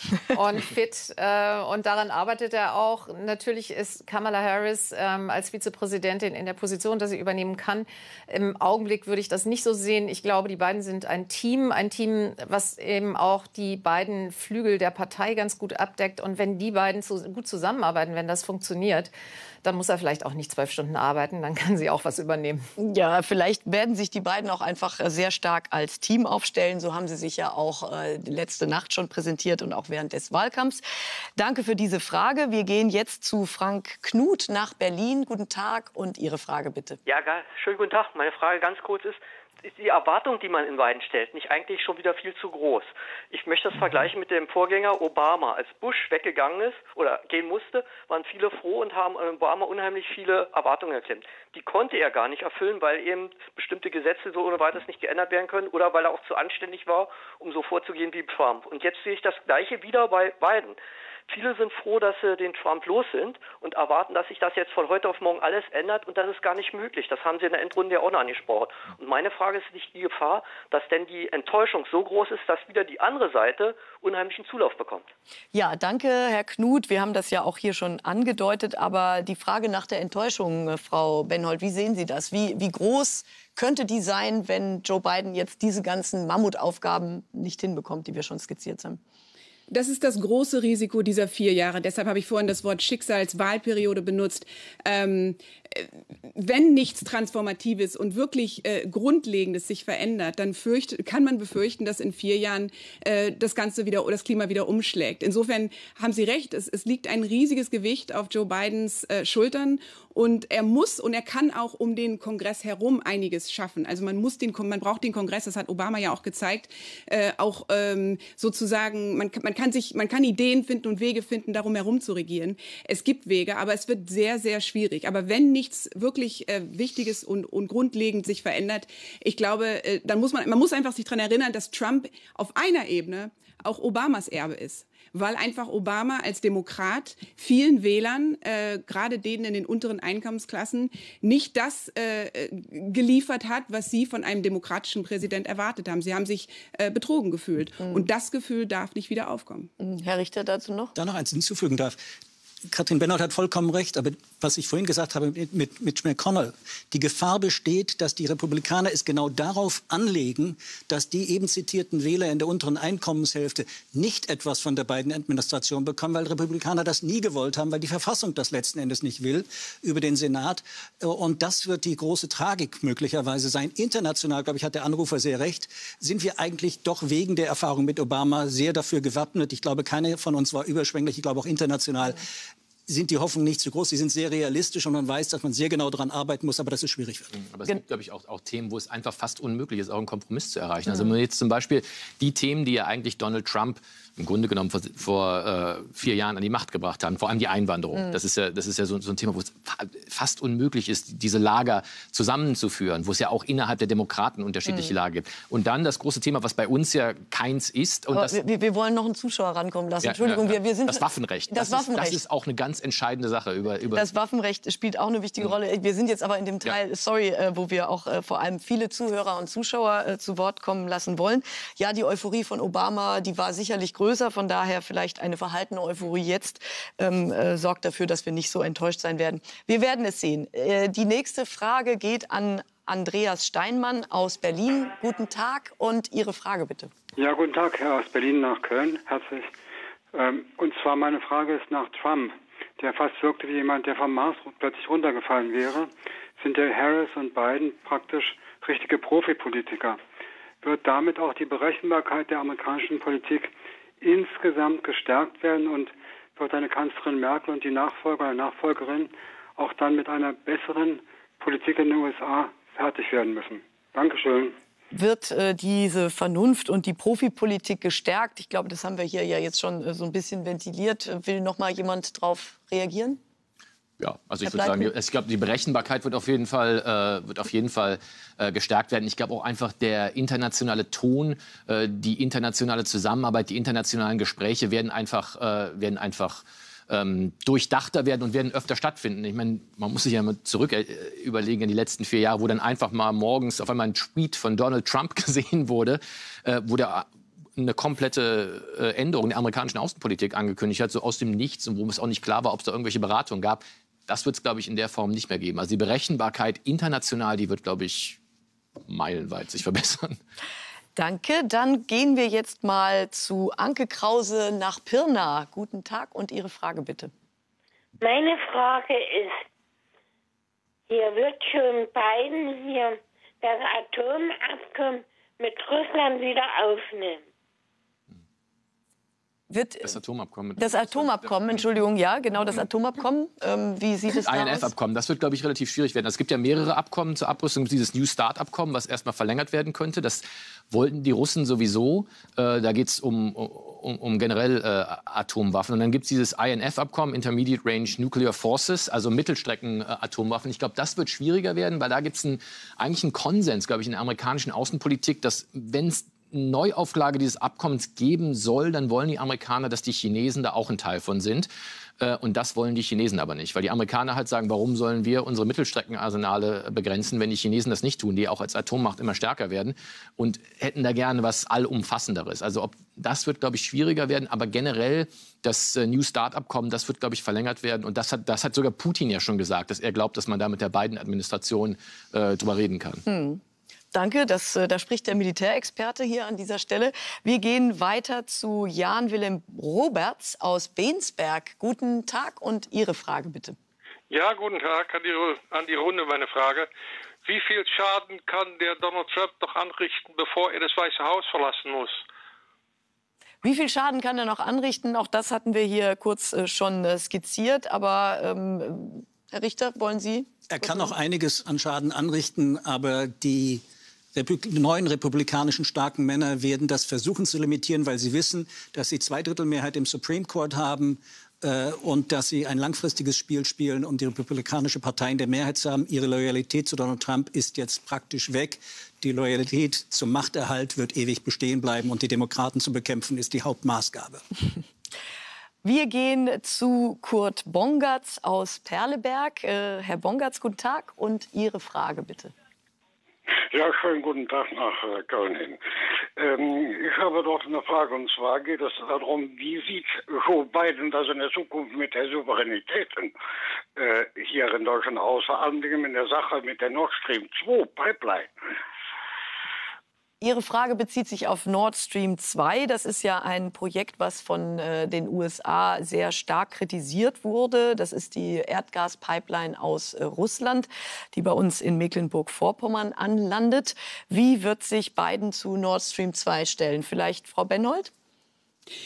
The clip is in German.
und fit äh, und daran arbeitet er auch. Natürlich ist Kamala Harris ähm, als Vizepräsidentin in der Position, dass sie übernehmen kann. Im Augenblick würde ich das nicht so sehen. Ich glaube, die beiden sind ein Team, ein Team, was eben auch die beiden Flügel der Partei ganz gut abdeckt. Und wenn die beiden zu, gut zusammenarbeiten, wenn das funktioniert, dann muss er vielleicht auch nicht zwölf Stunden arbeiten, dann kann sie auch was übernehmen. Ja, vielleicht werden sich die beiden auch einfach äh, sehr stark als Team aufstellen. So haben sie sich ja auch äh, letzte Nacht schon präsentiert und auch während des Wahlkampfs. Danke für diese Frage. Wir gehen jetzt zu Frank Knut nach Berlin. Guten Tag und Ihre Frage bitte. Ja, schönen guten Tag. Meine Frage ganz kurz ist, ist die Erwartung, die man in Biden stellt, nicht eigentlich schon wieder viel zu groß? Ich möchte das vergleichen mit dem Vorgänger Obama. Als Bush weggegangen ist oder gehen musste, waren viele froh und haben Obama unheimlich viele Erwartungen erklimmt. Die konnte er gar nicht erfüllen, weil eben bestimmte Gesetze so oder weiteres nicht geändert werden können oder weil er auch zu anständig war, um so vorzugehen wie Trump. Und jetzt sehe ich das Gleiche wieder bei Biden. Viele sind froh, dass sie den Trump los sind und erwarten, dass sich das jetzt von heute auf morgen alles ändert und das ist gar nicht möglich. Das haben Sie in der Endrunde ja auch noch angesprochen. Und meine Frage ist nicht die Gefahr, dass denn die Enttäuschung so groß ist, dass wieder die andere Seite unheimlichen Zulauf bekommt. Ja, danke, Herr Knut. Wir haben das ja auch hier schon angedeutet, aber die Frage nach der Enttäuschung, äh, Frau Benhold, wie sehen Sie das? Wie, wie groß könnte die sein, wenn Joe Biden jetzt diese ganzen Mammutaufgaben nicht hinbekommt, die wir schon skizziert haben? Das ist das große Risiko dieser vier Jahre. Deshalb habe ich vorhin das Wort Schicksalswahlperiode benutzt. Ähm, wenn nichts Transformatives und wirklich äh, Grundlegendes sich verändert, dann fürcht, kann man befürchten, dass in vier Jahren äh, das Ganze wieder, das Klima wieder umschlägt. Insofern haben Sie recht, es, es liegt ein riesiges Gewicht auf Joe Bidens äh, Schultern und er muss und er kann auch um den Kongress herum einiges schaffen. Also man muss den, man braucht den Kongress, das hat Obama ja auch gezeigt, äh, auch ähm, sozusagen, man, man kann sich, man kann Ideen finden und Wege finden, darum herum zu regieren. Es gibt Wege, aber es wird sehr, sehr schwierig. Aber wenn nichts wirklich äh, Wichtiges und, und grundlegend sich verändert, ich glaube, äh, dann muss man, man muss einfach sich daran erinnern, dass Trump auf einer Ebene auch Obamas Erbe ist weil einfach Obama als Demokrat vielen Wählern, äh, gerade denen in den unteren Einkommensklassen, nicht das äh, geliefert hat, was sie von einem demokratischen Präsident erwartet haben. Sie haben sich äh, betrogen gefühlt. Mhm. Und das Gefühl darf nicht wieder aufkommen. Mhm. Herr Richter, dazu noch? Da noch eins hinzufügen darf. Katrin Bennert hat vollkommen recht, aber was ich vorhin gesagt habe mit, mit Mitch McConnell, die Gefahr besteht, dass die Republikaner es genau darauf anlegen, dass die eben zitierten Wähler in der unteren Einkommenshälfte nicht etwas von der beiden Administration bekommen, weil Republikaner das nie gewollt haben, weil die Verfassung das letzten Endes nicht will über den Senat. Und das wird die große Tragik möglicherweise sein. International, glaube ich, hat der Anrufer sehr recht, sind wir eigentlich doch wegen der Erfahrung mit Obama sehr dafür gewappnet. Ich glaube, keiner von uns war überschwänglich. Ich glaube auch international sind die Hoffnungen nicht zu groß. Sie sind sehr realistisch und man weiß, dass man sehr genau daran arbeiten muss, aber dass es schwierig wird. Mhm, aber es gibt, glaube ich, auch, auch, Themen, wo es einfach fast unmöglich ist, auch einen Kompromiss zu erreichen. Also wenn man jetzt zum Beispiel die Themen, die ja eigentlich Donald Trump im Grunde genommen vor, vor äh, vier Jahren an die Macht gebracht haben, vor allem die Einwanderung. Mhm. Das ist ja, das ist ja so, so, ein Thema, wo es fast unmöglich ist, diese Lager zusammenzuführen, wo es ja auch innerhalb der Demokraten unterschiedliche mhm. Lager gibt. Und dann das große Thema, was bei uns ja keins ist. Und das, wir, wir, wollen noch einen Zuschauer rankommen lassen. Ja, Entschuldigung, ja, ja. Wir, wir sind das Waffenrecht. Das, das, Waffenrecht. Ist, das ist auch eine ganz entscheidende Sache. Über, über das Waffenrecht spielt auch eine wichtige mhm. Rolle. Wir sind jetzt aber in dem Teil, sorry, äh, wo wir auch äh, vor allem viele Zuhörer und Zuschauer äh, zu Wort kommen lassen wollen. Ja, die Euphorie von Obama, die war sicherlich größer. Von daher vielleicht eine verhaltene Euphorie jetzt ähm, äh, sorgt dafür, dass wir nicht so enttäuscht sein werden. Wir werden es sehen. Äh, die nächste Frage geht an Andreas Steinmann aus Berlin. Guten Tag und Ihre Frage bitte. Ja, guten Tag, Herr aus Berlin nach Köln. Herzlich. Ähm, und zwar meine Frage ist nach Trump, der fast wirkte wie jemand, der vom Mars plötzlich runtergefallen wäre. Sind der Harris und Biden praktisch richtige Profipolitiker? Wird damit auch die Berechenbarkeit der amerikanischen Politik insgesamt gestärkt werden und wird eine Kanzlerin Merkel und die Nachfolger oder Nachfolgerin auch dann mit einer besseren Politik in den USA fertig werden müssen. Dankeschön. Wird äh, diese Vernunft und die Profipolitik gestärkt? Ich glaube, das haben wir hier ja jetzt schon äh, so ein bisschen ventiliert. Will noch mal jemand darauf reagieren? Ja, also ich würde sagen, ich glaube, die Berechenbarkeit wird auf jeden Fall, äh, wird auf jeden Fall äh, gestärkt werden. Ich glaube auch einfach der internationale Ton, äh, die internationale Zusammenarbeit, die internationalen Gespräche werden einfach, äh, werden einfach ähm, durchdachter werden und werden öfter stattfinden. Ich meine, man muss sich ja mal zurück äh, überlegen in die letzten vier Jahre, wo dann einfach mal morgens auf einmal ein Tweet von Donald Trump gesehen wurde, äh, wo der eine komplette Änderung der amerikanischen Außenpolitik angekündigt hat, so aus dem Nichts und wo es auch nicht klar war, ob es da irgendwelche Beratungen gab. Das wird es, glaube ich, in der Form nicht mehr geben. Also die Berechenbarkeit international, die wird, glaube ich, meilenweit sich verbessern. Danke. Dann gehen wir jetzt mal zu Anke Krause nach Pirna. Guten Tag und Ihre Frage bitte. Meine Frage ist, hier wird schon Biden hier das Atomabkommen mit Russland wieder aufnehmen wird das Atomabkommen. Das Atomabkommen, Entschuldigung, ja, genau das Atomabkommen. Ähm, wie sieht es aus? INF-Abkommen, das wird, glaube ich, relativ schwierig werden. Es gibt ja mehrere Abkommen zur Abrüstung. Dieses New Start-Abkommen, was erstmal verlängert werden könnte. Das wollten die Russen sowieso. Äh, da geht es um, um, um, generell äh, Atomwaffen. Und dann gibt es dieses INF-Abkommen, Intermediate Range Nuclear Forces, also Mittelstrecken-Atomwaffen. Äh, ich glaube, das wird schwieriger werden, weil da gibt es eigentlich einen Konsens, glaube ich, in der amerikanischen Außenpolitik, dass wenn es Neuauflage dieses Abkommens geben soll, dann wollen die Amerikaner, dass die Chinesen da auch ein Teil von sind. Äh, und das wollen die Chinesen aber nicht, weil die Amerikaner halt sagen, warum sollen wir unsere Mittelstreckenarsenale begrenzen, wenn die Chinesen das nicht tun, die auch als Atommacht immer stärker werden und hätten da gerne was allumfassenderes. Also ob das wird, glaube ich, schwieriger werden, aber generell das äh, New Start-Abkommen, das wird, glaube ich, verlängert werden. Und das hat, das hat sogar Putin ja schon gesagt, dass er glaubt, dass man da mit der beiden Administration äh, drüber reden kann. Hm. Danke, das, äh, da spricht der Militärexperte hier an dieser Stelle. Wir gehen weiter zu Jan Willem Roberts aus Bensberg. Guten Tag und Ihre Frage bitte. Ja, guten Tag an die, an die Runde meine Frage. Wie viel Schaden kann der Donald Trump noch anrichten, bevor er das Weiße Haus verlassen muss? Wie viel Schaden kann er noch anrichten? Auch das hatten wir hier kurz äh, schon äh, skizziert. Aber ähm, Herr Richter, wollen Sie? Er kann noch einiges an Schaden anrichten, aber die Repub neuen republikanischen starken Männer werden das versuchen zu limitieren, weil sie wissen, dass sie Zweidrittelmehrheit im Supreme Court haben äh, und dass sie ein langfristiges Spiel spielen, um die Republikanische Partei in der Mehrheit zu haben. Ihre Loyalität zu Donald Trump ist jetzt praktisch weg. Die Loyalität zum Machterhalt wird ewig bestehen bleiben und die Demokraten zu bekämpfen ist die Hauptmaßgabe. Wir gehen zu Kurt Bongatz aus Perleberg. Äh, Herr Bongatz, guten Tag und Ihre Frage bitte. Ja, schönen guten Tag nach äh, Köln hin. Ähm, ich habe dort eine Frage und zwar geht es darum, wie sieht Joe Biden das in der Zukunft mit der Souveränität äh, hier in Deutschland aus, vor allem in der Sache mit der Nord Stream 2 Pipeline. Ihre Frage bezieht sich auf Nord Stream 2. Das ist ja ein Projekt, was von äh, den USA sehr stark kritisiert wurde. Das ist die Erdgaspipeline aus äh, Russland, die bei uns in Mecklenburg-Vorpommern anlandet. Wie wird sich Biden zu Nord Stream 2 stellen? Vielleicht Frau Benhold?